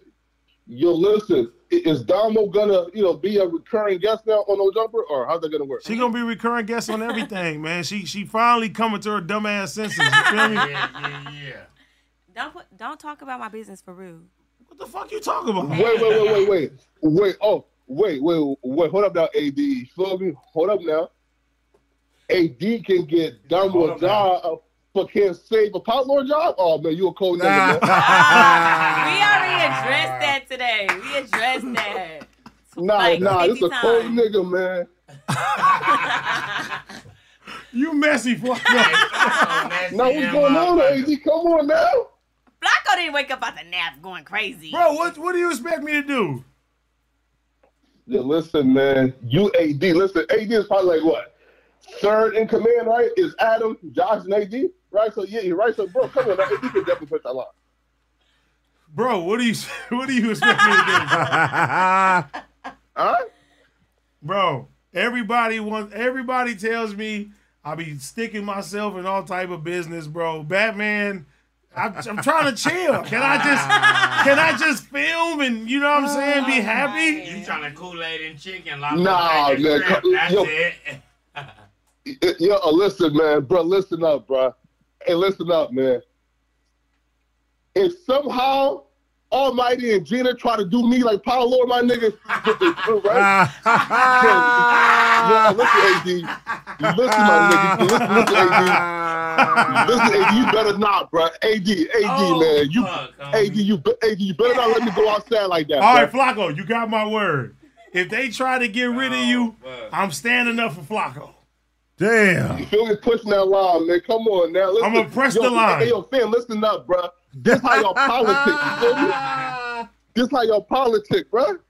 Yo, listen, i- is Damo gonna, you know, be a recurring guest now on No Jumper, or how's that gonna work? She gonna be recurring guest on everything, man. She she finally coming to her dumbass senses. You feel me? Don't put, don't talk about my business for real. What the fuck you talking about? Wait, wait, wait, wait, wait, wait. Oh, wait, wait, wait. Hold up now, AD. You Feel me? Hold up now. AD can get Damo a job, but can't save a Potlord job. Oh man, you a cold nigga. man. We already addressed that today. We addressed that. Nah, like nah, 50 this a cold times. nigga, man. you messy fucker. now what's going on, AD? Come on now. Flacco didn't wake up out the nap going crazy. Bro, what what do you expect me to do? Yeah, listen, man. You AD. Listen, AD is probably like what? Third in command, right? Is Adam, Josh, and AD, right? So yeah, you're right. So bro, come on, now. AD can definitely put that line. Bro, what do you what do you expect me to do? huh? Bro, everybody wants everybody tells me I be sticking myself in all type of business, bro. Batman, I'm, I'm trying to chill. Can I just can I just film and you know what I'm saying? Be happy. You trying to Kool Aid and chicken? Like Nah, man. come- That's yo, it. yo, uh, listen, man, bro, listen up, bro. Hey, listen up, man. If somehow Almighty and Gina try to do me like Paolo Lord, my nigga, get this through, right? so, yo, listen, AD. You Listen, my nigga. You Listen, listen, AD. You Listen, AD. You better not, bro. AD, AD, man. You, AD, you, be- AD, you better not let me go outside like that. All bro. right, Flacco, you got my word. If they try to get Oh, rid of you, I'm standing up for Flacco. Damn. You feel me pushing that line, man? Come on now. Listen, I'ma press yo, the line. Hey, yo, fam, listen up, bro. This how y'all politics. You feel me? This how y'all politic, bro.